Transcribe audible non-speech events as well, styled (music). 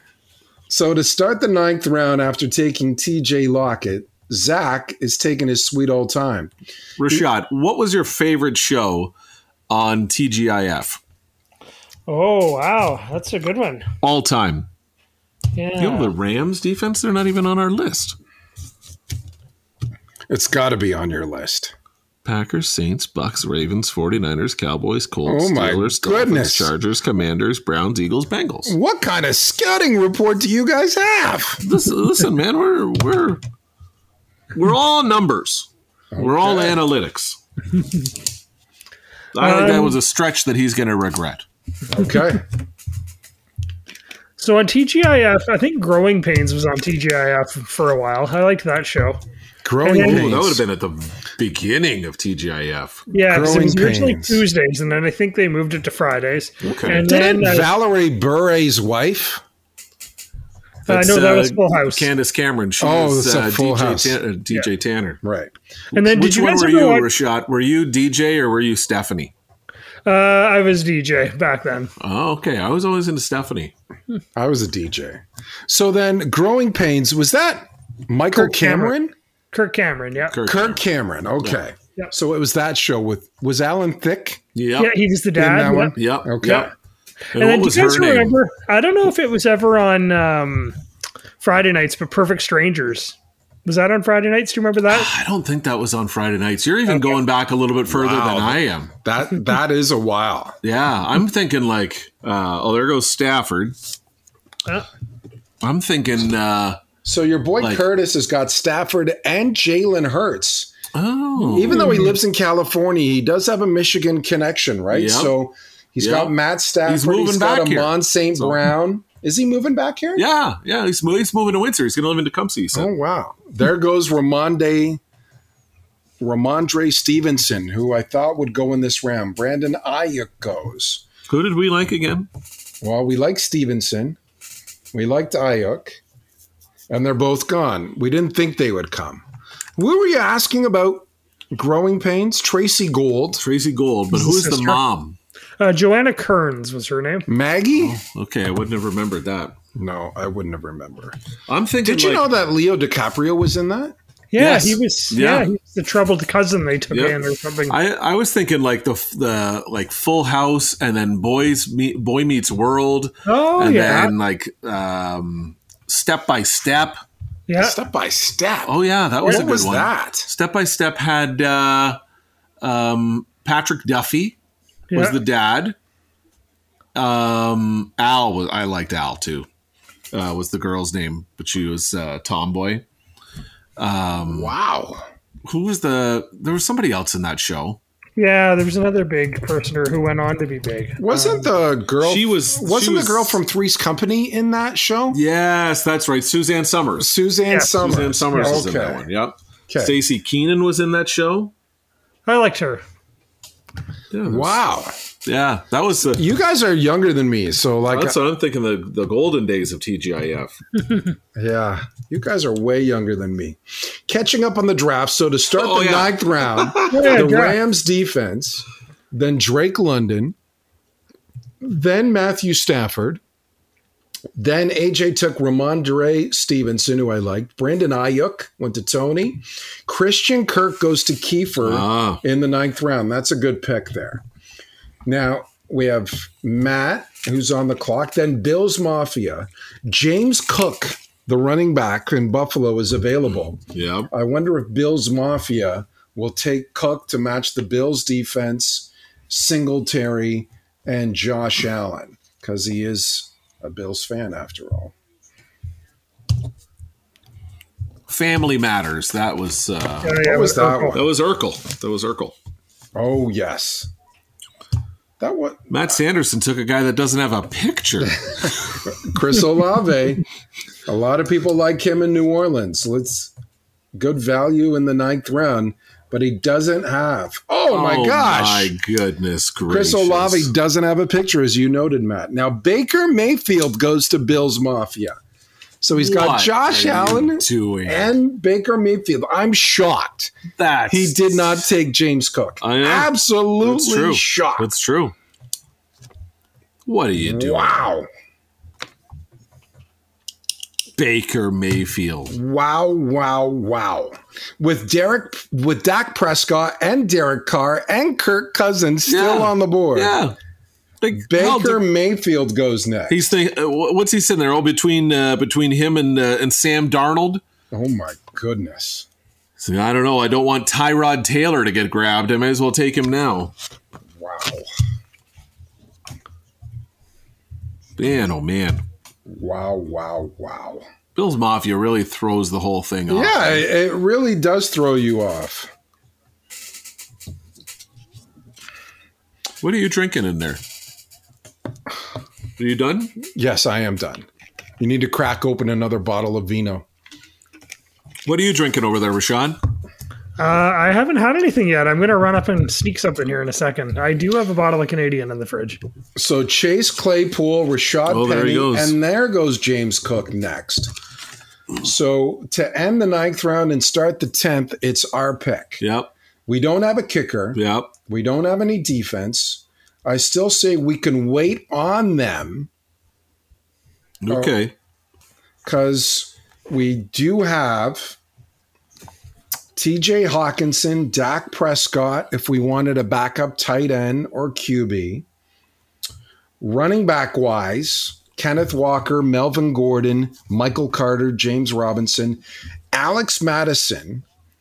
so to start the ninth round after taking TJ Lockett, Zach is taking his sweet old time. Rashad, what was your favorite show on TGIF? Oh wow, that's a good one. All time. Yeah. You know, the Rams defense, they're not even on our list. It's got to be on your list. Packers, Saints, Bucks, Ravens, 49ers, Cowboys, Colts, Oh my Steelers, goodness. Dolphins, Chargers, Commanders, Browns, Eagles, Bengals. What kind of scouting report do you guys have? Listen, listen man, we're we're we're all numbers. We're all analytics. I think Um, that was a stretch that he's going to regret. Okay. So on TGIF, I think Growing Pains was on TGIF for a while. I liked that show. (laughs) And Growing then- pains. That would have been at the beginning of TGIF. Yeah, 'cause it Growing was originally Pains. Tuesdays, and then I think they moved it to Fridays. Okay. And Didn't then uh, Valerie Burray's wife? I That's, know that uh, was Full House. Candace Cameron. She Oh, was that's a uh, Full DJ, House. Tan- uh, DJ Tanner. Right. and then Which did you one guys were ever you, watch? Rashad? Were you DJ or were you Stephanie? Uh, I was DJ back then. Oh, okay. I was always into Stephanie. I was a DJ. So then, Growing Pains was that Michael Kirk Cameron. Cameron? Kirk Cameron. Yeah. Kirk. Kirk Cameron. Okay. Yeah. So it was that show with was Alan Thick Yep. Yeah, he was the in dad. that yeah. one. Yep. Okay. Yep. And And, what then was do you guys her name? remember? I don't know if it was ever on um, Friday nights, but Perfect Strangers was that on Friday nights? Do you remember that? I don't think that was on Friday nights. You're even going back a little bit further than I am. That that is a while. Yeah, I'm thinking like, uh, oh, there goes Stafford. Uh, I'm thinking, uh, So your boy Like- Curtis has got Stafford and Jalen Hurts. oh, Even though he lives in California, he does have a Michigan connection, right? Yep. So he's Yep. got Matt Stafford. He's moving got back here. Amon St. Brown. Is he moving back here? yeah, yeah, he's, mo- he's moving to Windsor. He's going to live in Tecumseh. He said. Oh wow! There goes Ramonde, Ramondre Stevenson, who I thought would go in this round. Brandon Ayuk goes. Who did we like again? Well, we like Stevenson, we liked Ayuk, and they're both gone. We didn't think they would come. Who were you asking about? Growing pains. Tracy Gold, Tracy Gold, but who is the sister. mom? uh, Joanna Kearns was her name. Maggie. Okay, I wouldn't have remembered that. No, I wouldn't have remembered. I'm thinking. Did you like, know that Leo DiCaprio was in that? Yeah, Yes. he was. Yeah. Yeah. he was the troubled cousin they took Yep. in or something. I, I was thinking like the the like Full House and then Boys meet, Boy Meets World oh and yeah, then like um, Step by Step. yeah. Step by step. Oh yeah, that was a what good was one. that? Step by Step had uh, um, Patrick Duffy was yeah. the dad. Um, Al was I liked Al too. Uh, was the girl's name, but she was uh, tomboy. Wow. Who was the? There was somebody else in that show. Yeah, there was another big personer who went on to be big. Wasn't the girl? Um, she was- Wasn't she was- the girl from Three's Company in that show? Yes, that's right. Suzanne Summers. Suzanne Yeah. Summers. Suzanne Summers is in that Okay. one. Yep. Okay. Stacey Keenan was in that show. I liked her. Yeah, that's- Wow. Yeah, that was the. You guys are younger than me, so like, That's what I'm thinking. The the golden days of TGIF. yeah, you guys are way younger than me. Catching up on the draft. So to start Oh, the yeah. ninth round, Yeah, the yeah. Rams defense, then Drake London, then Matthew Stafford, then AJ took Ramondre Stevenson, who I liked. Brandon Ayuk went to Tony. Christian Kirk goes to Kiefer Ah. in the ninth round. That's a good pick there. Now we have Matt, who's on the clock, then Bill's Mafia. James Cook, the running back in Buffalo, is available. Yep. I wonder if Bills Mafia will take Cook to match the Bills defense, Singletary, and Josh Allen, because he is a Bills fan after all. Family Matters. That was uh, Yeah, yeah, was but- that oh, one? that was Urkel. That was Urkel. Oh, yes. That what Matt Sanderson took a guy that doesn't have a picture. Chris Olave. a lot of people like him in New Orleans. Let's good value in the ninth round, but he doesn't have. (laughs) Oh, my gosh. My goodness gracious! Chris Olave doesn't have a picture, as you noted, Matt. Now Baker Mayfield goes to Bills Mafia, so he's got What Josh are you Allen doing? and Baker Mayfield. I'm shocked That's he did not take James Cook. I know. That's Absolutely true. shocked. That's true. What are you doing, wow, Baker Mayfield? wow, wow, wow! With Derek, with Dak Prescott and Derek Carr and Kirk Cousins still Yeah. on the board, Yeah, Like, hell, Baker Mayfield goes next. He's think, uh, wh- what's he sitting there? Oh, between uh, between him and uh, and Sam Darnold. oh my goodness. So, I don't know. I don't want Tyrod Taylor to get grabbed. I may as well take him now. Wow. Man, oh man, Wow, wow, wow. Bill's Mafia really throws the whole thing off. Yeah, it it really does throw you off. What are you drinking in there? Are you done? Yes, I am done. You need to crack open another bottle of vino. What are you drinking over there, Rashawn? Uh, I haven't had anything yet. I'm gonna run up and sneak something here in a second. I do have a bottle of Canadian in the fridge. So Chase Claypool, Rashad Oh, there Penny, he goes. and there goes James Cook next. So to end the ninth round and start the tenth, it's our pick. Yep, We don't have a kicker. yep. We don't have any defense. I still say we can wait on them Oh, Okay. because we do have TJ Hawkinson, Dak Prescott, if we wanted a backup tight end or QB. Running back wise, Kenneth Walker, Melvin Gordon, Michael Carter, James Robinson, Alex Madison,